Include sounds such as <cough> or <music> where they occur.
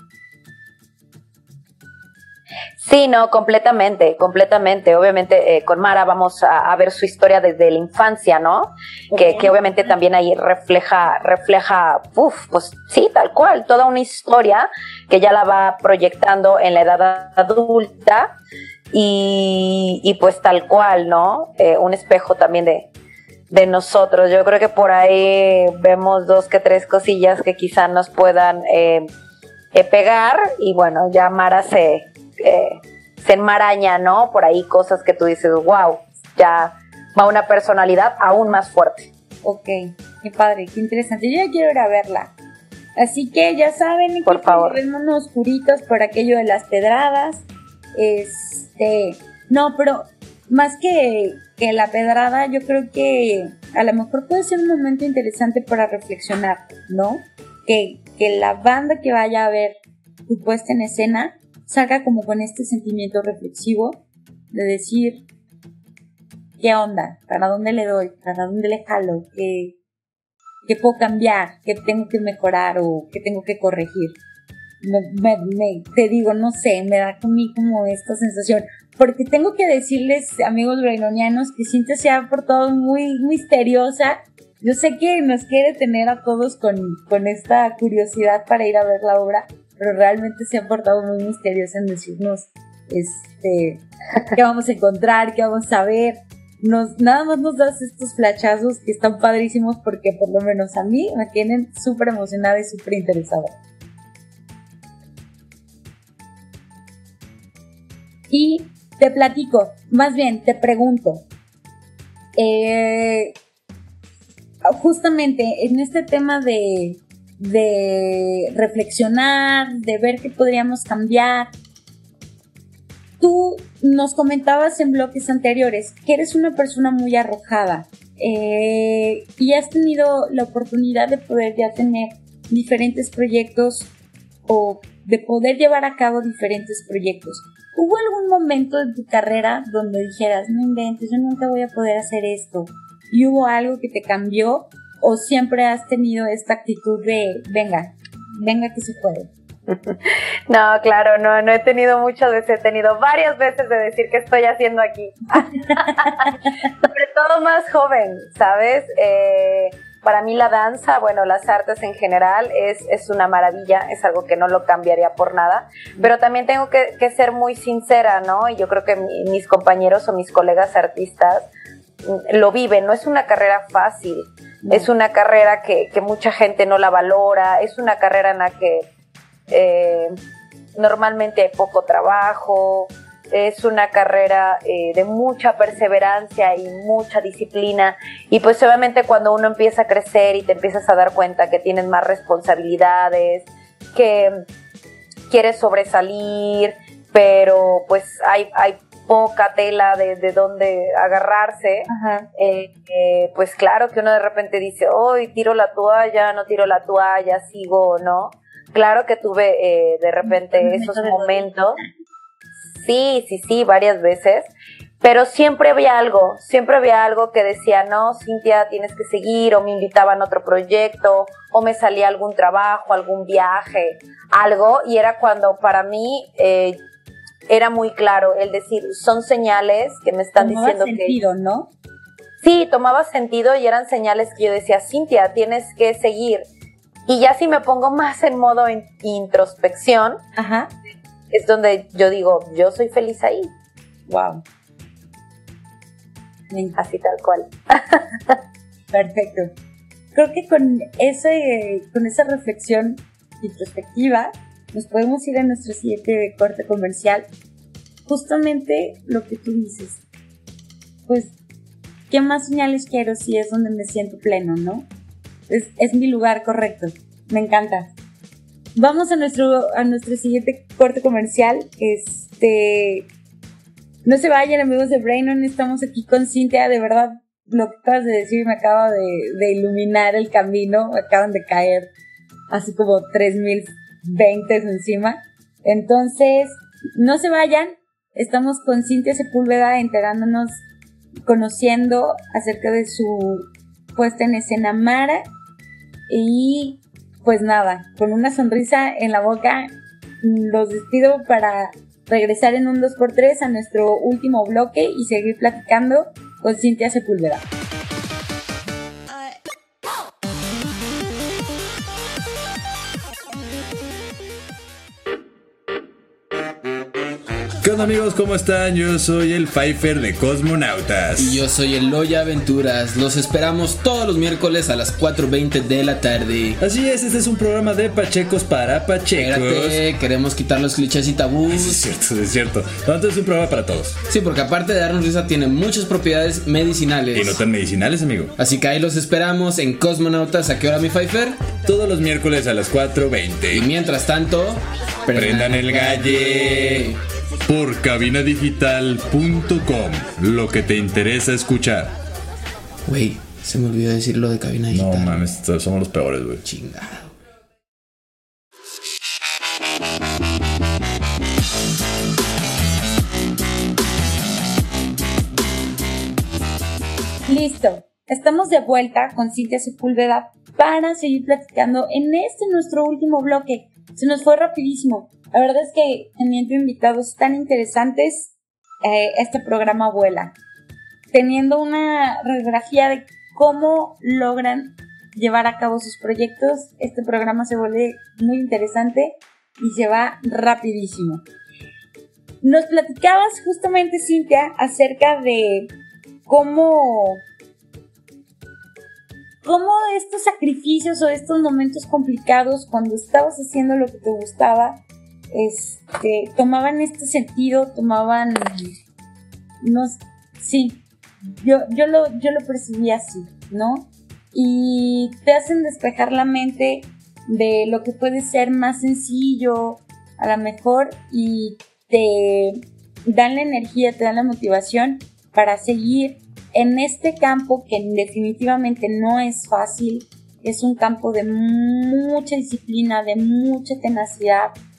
Sí, no, completamente, completamente. Obviamente eh, con Mara vamos a, ver su historia desde la infancia, ¿no? Que, que, obviamente también ahí refleja, refleja, uff, pues sí, tal cual, toda una historia que ya la va proyectando en la edad adulta y, y pues tal cual, ¿no? Eh, un espejo también de, de nosotros. Yo creo que por ahí vemos dos que tres cosillas que quizá nos puedan eh, pegar y bueno, ya Mara se eh, se enmaraña, ¿no? Por ahí cosas que tú dices, wow, ya va una personalidad aún más fuerte. Ok, qué padre, qué interesante. Yo ya quiero ir a verla. Así que ya saben, por favor, unos oscuritos por aquello de las pedradas. Este, no, pero más que, que la pedrada, yo creo que a lo mejor puede ser un momento interesante para reflexionar, ¿no? Que, que la banda que vaya a ver tu puesta en escena salga como con este sentimiento reflexivo de decir, ¿qué onda? ¿Para dónde le doy? ¿Para dónde le jalo? ¿Qué, qué puedo cambiar? ¿Qué tengo que mejorar o qué tengo que corregir? Me, te digo, no sé, me da conmigo como esta sensación. Porque tengo que decirles, amigos brainonianos, que Cintia se ha portado muy misteriosa. Yo sé que nos quiere tener a todos con, con esta curiosidad para ir a ver la obra, pero realmente se han portado muy misteriosos en decirnos este, qué vamos a encontrar, qué vamos a ver. Nos, nada más nos das estos flachazos que están padrísimos porque por lo menos a mí me tienen súper emocionada y súper interesada. Y te platico, más bien te pregunto, eh, justamente en este tema de, reflexionar, de ver qué podríamos cambiar. Tú nos comentabas en bloques anteriores que eres una persona muy arrojada eh, y has tenido la oportunidad de poder ya tener diferentes proyectos o de poder llevar a cabo diferentes proyectos. ¿Hubo algún momento en tu carrera donde dijeras, no inventes, yo nunca voy a poder hacer esto? ¿Y hubo algo que te cambió o siempre has tenido esta actitud de, venga, venga que se puede? <laughs> No, claro, no, no he tenido muchas veces, he tenido varias veces de decir qué estoy haciendo aquí. <laughs> Sobre todo más joven, ¿sabes? Eh, para mí la danza, bueno, las artes en general es, es, una maravilla, es algo que no lo cambiaría por nada, pero también tengo que, que ser muy sincera, ¿no? Y yo creo que mis compañeros o mis colegas artistas mm, lo viven, no es una carrera fácil. Es una carrera que, mucha gente no la valora, es una carrera en la que eh, normalmente hay poco trabajo, es una carrera eh, de mucha perseverancia y mucha disciplina. Y pues obviamente cuando uno empieza a crecer y te empiezas a dar cuenta que tienes más responsabilidades, que quieres sobresalir, pero pues hay, hay poca tela de, de dónde agarrarse, eh, eh, pues claro que uno de repente dice, hoy tiro la toalla, no tiro la toalla, sigo, ¿no? Claro que tuve eh, de repente esos momentos, sí, sí, sí, varias veces, pero siempre había algo, siempre había algo que decía, no, Cintia, tienes que seguir, o me invitaban a otro proyecto, o me salía algún trabajo, algún viaje, algo, y era cuando para mí eh, era muy claro el decir, son señales que me están diciendo sentido, que... ¿no? sí, tomaba sentido y eran señales que yo decía, Cintia, tienes que seguir. Y ya si me pongo más en modo introspección, Ajá. Es donde yo digo, yo soy feliz ahí. Wow. Así tal cual. <laughs> Perfecto. Creo que con, ese, con esa reflexión introspectiva nos podemos ir a nuestro siguiente corte comercial. Justamente lo que tú dices. Pues, ¿qué más señales quiero si es donde me siento pleno, no? Es, es mi lugar correcto. Me encanta. Vamos a nuestro, a nuestro siguiente corte comercial. Este. No se vayan, amigos de Brainon. Estamos aquí con Cintia. De verdad, lo que acabas de decir me acaba de, iluminar el camino. Me acaban de caer así como 3020 encima. Entonces, no se vayan. Estamos con Cintia Sepúlveda enterándonos, conociendo acerca de su puesta en escena Mara. Y pues nada, con una sonrisa en la boca, los despido para regresar en un 2x3 a nuestro último bloque y seguir platicando con Cintia Sepúlveda. Onda amigos? ¿Cómo están? Yo soy el Pfeiffer de Cosmonautas. Y yo soy el Loya Aventuras. Los esperamos todos los miércoles a las 4.20 de la tarde. Así es, este es un programa de Pachecos para Pachecos. Espérate, queremos quitar los clichés y tabús. Es cierto, es cierto. No, entonces es un programa para todos. Sí, porque aparte de darnos risa, tiene muchas propiedades medicinales. Y no tan medicinales, amigo. Así que ahí los esperamos en Cosmonautas. ¿A qué hora, mi Pfeiffer? Todos los miércoles a las 4.20. Y mientras tanto, prendan el galle por cabinadigital.com. Lo que te interesa escuchar. Güey, se me olvidó decir lo de cabina digital. No mames, somos los peores, güey. Chingado. Listo. Estamos de vuelta con Cintia Sepúlveda para seguir platicando en este nuestro último bloque. Se nos fue rapidísimo. La verdad es que teniendo invitados tan interesantes, eh, este programa vuela. Teniendo una radiografía de cómo logran llevar a cabo sus proyectos, este programa se vuelve muy interesante y se va rapidísimo. Nos platicabas justamente, Cintia, acerca de cómo cómo estos sacrificios o estos momentos complicados cuando estabas haciendo lo que te gustaba, este, tomaban este sentido, tomaban, no, sí, yo, yo, lo, yo lo así, ¿no? Y te hacen despejar la mente de lo que puede ser más sencillo, a lo mejor, y te dan la energía, te dan la motivación para seguir en este campo que definitivamente no es fácil, es un campo de mucha disciplina, de mucha tenacidad,